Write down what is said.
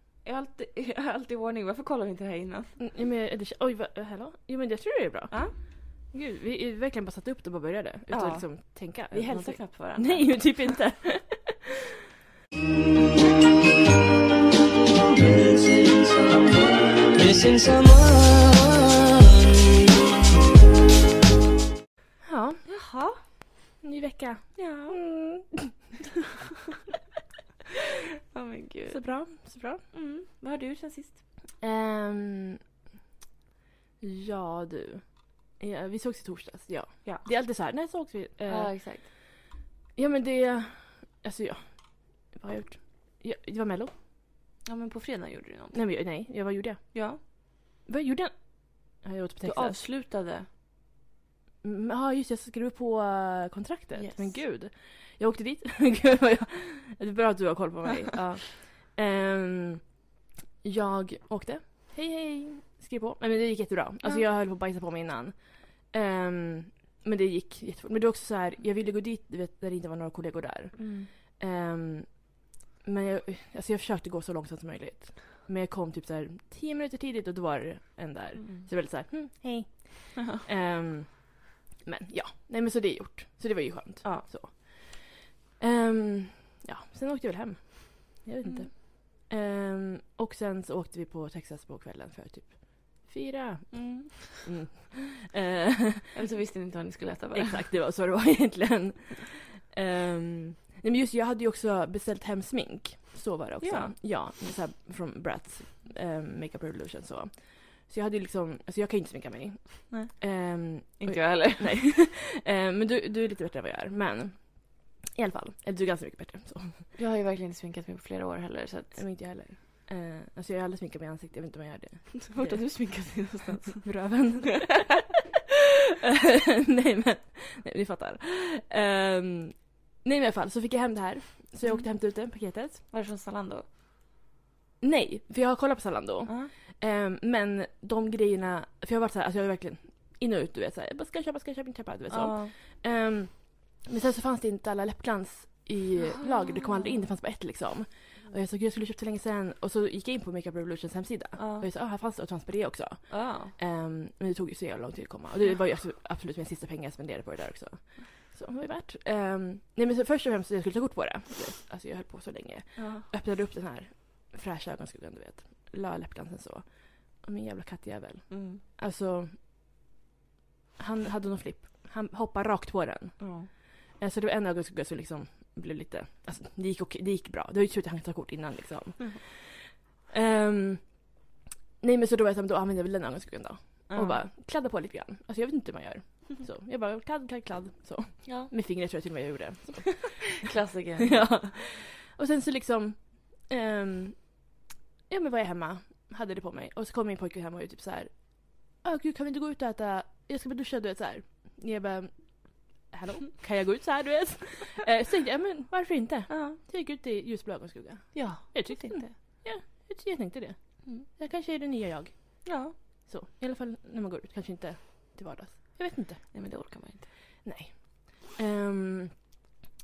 jag har alltid, jag har alltid ordning. Varför kollar vi inte det här innan? Mm, ja, men, det, oj, vad, eh, hallå? Jo men jag tror det är bra. Ja. Gud, vi är verkligen bara satte upp det och bara började. Utan Ja. att liksom tänka. Vi hälsar Någonting. knappt på varandra. Nej, typ inte. Missing someone. ja, Jaha. ny vecka. Ja. Mm. Ja men gud. Så bra, så bra. Mm. Vad har du sen sist? Ehm, ja du. Ja, vi sågs i torsdags, ja. Ja. Det är alltid så här, när sågs vi? Eh, exakt. Ja men det... Alltså ja. Vad har jag gjort? Ja, det var mello. Ja men på fredag gjorde du någonting. Nej, men, jag- nej, jag, vad gjorde jag? Ja. Vad gjorde jag? Ja, jag åt på Du Texas. avslutade. Mm, Ja, just det. Jag skrev på eh, kontraktet. Yes. Men gud. Jag åkte dit. gud vad jag... Det är bra att du har koll på mig. ja. Ehm, jag åkte. Hej hej. Skrev på. Nej, men det gick jättebra. Alltså Ja. jag höll på att bajsa på mig innan. Ehm, men det gick jättefort. Men det är också så här, jag ville gå dit du vet, där det inte var några kollegor där. Mm. Ehm, men jag, alltså jag försökte gå så långsamt som möjligt. Men jag kom typ så här tio minuter tidigt och då var det en där. Mm. Så det var lite så här, hm, hej. Ja. Ehm, men ja, nej men så det är gjort. Så det var ju skönt. Ja. Så. Ehm, ja, sen åkte jag väl hem. Jag vet inte. Mm. Ehm, och sen så åkte vi på Texas på kvällen för typ fyra. Mm. Mm. Ehm, Eller så visste ni inte vad ni skulle äta bara. Exakt, det var så det var egentligen. Ehm, nej men just jag hade ju också beställt hem smink. Så var det också. Ja. ja så här, från Bratz um, Makeup Revolution så. Så jag hade ju liksom, alltså jag kan ju inte sminka mig. Nej. Ehm, Inte jag heller. Nej. Eh, men du, du är lite bättre än vad jag är. Men i alla fall. Eller du är ganska mycket bättre. Så. Jag har ju verkligen inte sminkat mig på flera år heller så att... Men inte jag heller. Eh, alltså jag har aldrig sminkat mig i ansiktet. Jag vet inte om jag gör det. Vart har du sminkat dig någonstans? Röven. nej men. Nej, ni fattar. Eh, nej men i alla fall så fick jag hem det här. Så jag åkte och hämtade ut det paketet. Var det från Zalando? Nej, för jag har kollat på Zalando. Ja. Eh, men de grejerna. För jag har varit så här, alltså jag har verkligen in och ut du vet. Så här, jag bara, ska jag köpa, ska jag köpa, inte köpa. Du vet, så. Ehm, men sen så fanns det inte alla läppglans i Ah. lager. Det kom aldrig in, det fanns bara ett liksom. Och jag sa gud jag skulle köpt så länge sen. Och så gick jag in på Makeup Revolutions hemsida. Ja. Och jag sa ah, här fanns det och det fanns på det också. Ja. Ehm, men det tog ju så jävla lång tid att komma. Och det var ju absolut- absolut min sista pengar jag spenderade på det där också. Så det var ju värt. Ehm, nej men så först och främst så jag skulle ta kort på det. Alltså jag höll på så länge. Ja. Öppnade upp den här fräscha ögonskuggan du vet. La läppglansen så. Och min jävla kattjävel. Mm. Alltså. Han hade någon flipp. Han hoppade rakt på den. Ja. Eh, Så det var en ögonskugga som liksom blev lite... Alltså, det, gick okej, det gick bra. Det var ju tur att jag hann ta kort innan liksom. Mm. Ehm, nej men så då var jag så här, men då använde jag väl den ögonskuggan då. Ja. Och bara kladda på lite grann. Alltså jag vet inte hur man gör. Så jag bara kladd, kladd, kladd. Så. Ja. Med fingret tror jag till och med jag gjorde. Så. Klassiker. ja. Och sen så liksom... ehm, ja men var jag hemma. Hade det på mig. Och så kom min pojke hem och är typ så här. Åh gud kan vi inte gå ut och äta? Jag ska bara duscha du vet så här. Jag bara... Hallå? Kan jag gå ut så här du vet? Eh, så tänkte jag, men varför inte? Ja. Så jag gick ut i ljusblå ögonskugga. Ja. Jag tyckte inte. Mm. Jag, jag tänkte det. Mm. Jag kanske är det nya jag. Ja. Så. I alla fall när man går ut. Kanske inte till vardags. Jag vet inte. Nej men det orkar man inte. Nej. Ehm,